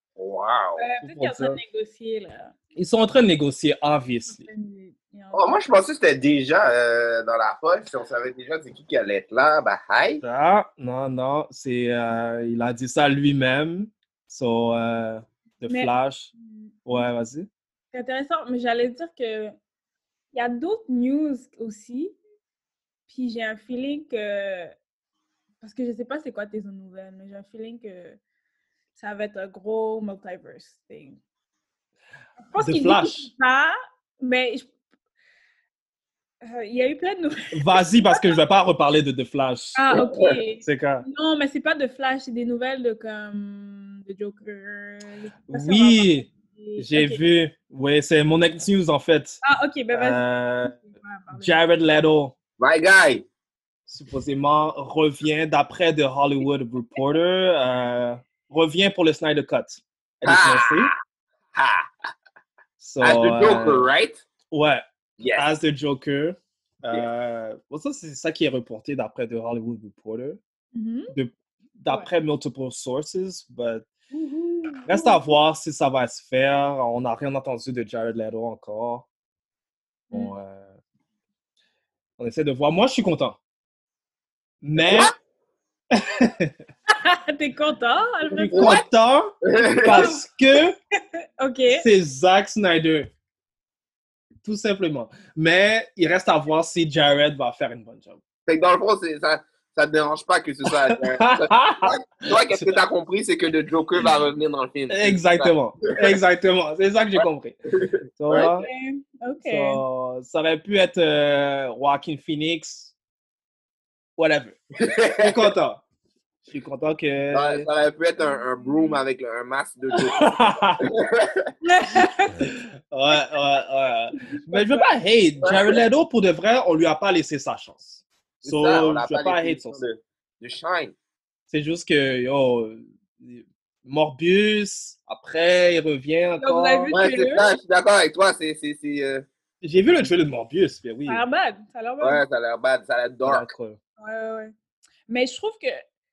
Wow! ouais, Peut-être qu'il est en train de négocier là. ils sont en train de négocier obviously Il y a un- Oh, moi, je pensais que c'était déjà euh, dans la poche. Si on savait déjà c'est qui qui allait être là, bah, hi! Ah, non non c'est euh, il a dit ça lui-même so euh, The Mais- Flash Mm. ouais vas-y C'est intéressant, mais j'allais dire que il y a d'autres news aussi. Puis j'ai un feeling que parce que je sais pas c'est quoi tes autres nouvelles, mais j'ai un feeling que ça va être un gros multiverse thing. Je pense The qu'il Flash. dit ça, mais je- Euh, il y a eu plein de nouvelles. Vas-y, parce que je vais pas reparler de The Flash. Ah, ok. C'est quoi? Non, mais c'est pas de Flash, c'est des nouvelles de comme de Joker. Je sais pas si on va Oui, parler. j'ai Ok. vu. Oui, c'est mon ex news en fait. Ah, ok, ben vas-y. Euh, on va en parler. Jared Leto My guy! supposément revient d'après The Hollywood Reporter, euh, revient pour le Snyder Cut. Elle est Ah! fiancée. Ha! So, As the Joker, euh, right? ouais, Yes! as the Joker. Euh, bon, ça, c'est ça qui est reporté d'après The Hollywood Reporter, Mhm. d'après multiple sources, but Wouhou. Reste à voir si ça va se faire. On n'a rien entendu de Jared Leto encore. Mm. On, euh, on essaie de voir. Moi, je suis content. Mais T'es content, je suis Alfred? content parce que Ok. c'est Zack Snyder. Tout simplement. Mais il reste à voir si Jared va faire une bonne job. Fait que dans le fond, c'est- ça ne te dérange pas que ce soit. euh, Toi, qu'est-ce que t'as compris? C'est que le Joker va revenir dans le film. Exactement. Exactement. C'est ça que j'ai compris. Ça va? Ok. Ok. So, ça aurait pu être euh, Joaquin Phoenix. Whatever. Je suis content. Je suis content que. Ça, ça aurait pu être un, un broom avec un masque de Joker. ouais, ouais, ouais. Mais je veux pas hate. Jared Leto, pour de vrai, on lui a pas laissé sa chance. C'est So, ça, on n'a je veux les pas hate conditions sur ça. de, de Shine. C'est juste que, yo, Morbius, après, il revient encore. vous avez vu- Ouais, c'est Trailer. ça, je suis d'accord avec toi. C'est, c'est, c'est, euh, J'ai vu le trailer de Morbius, mais oui. Ça a l'air bad. Ça a l'air bad. ouais, ça a l'air bad, ça a l'air dark. Ouais, ouais, ouais. Mais je trouve que.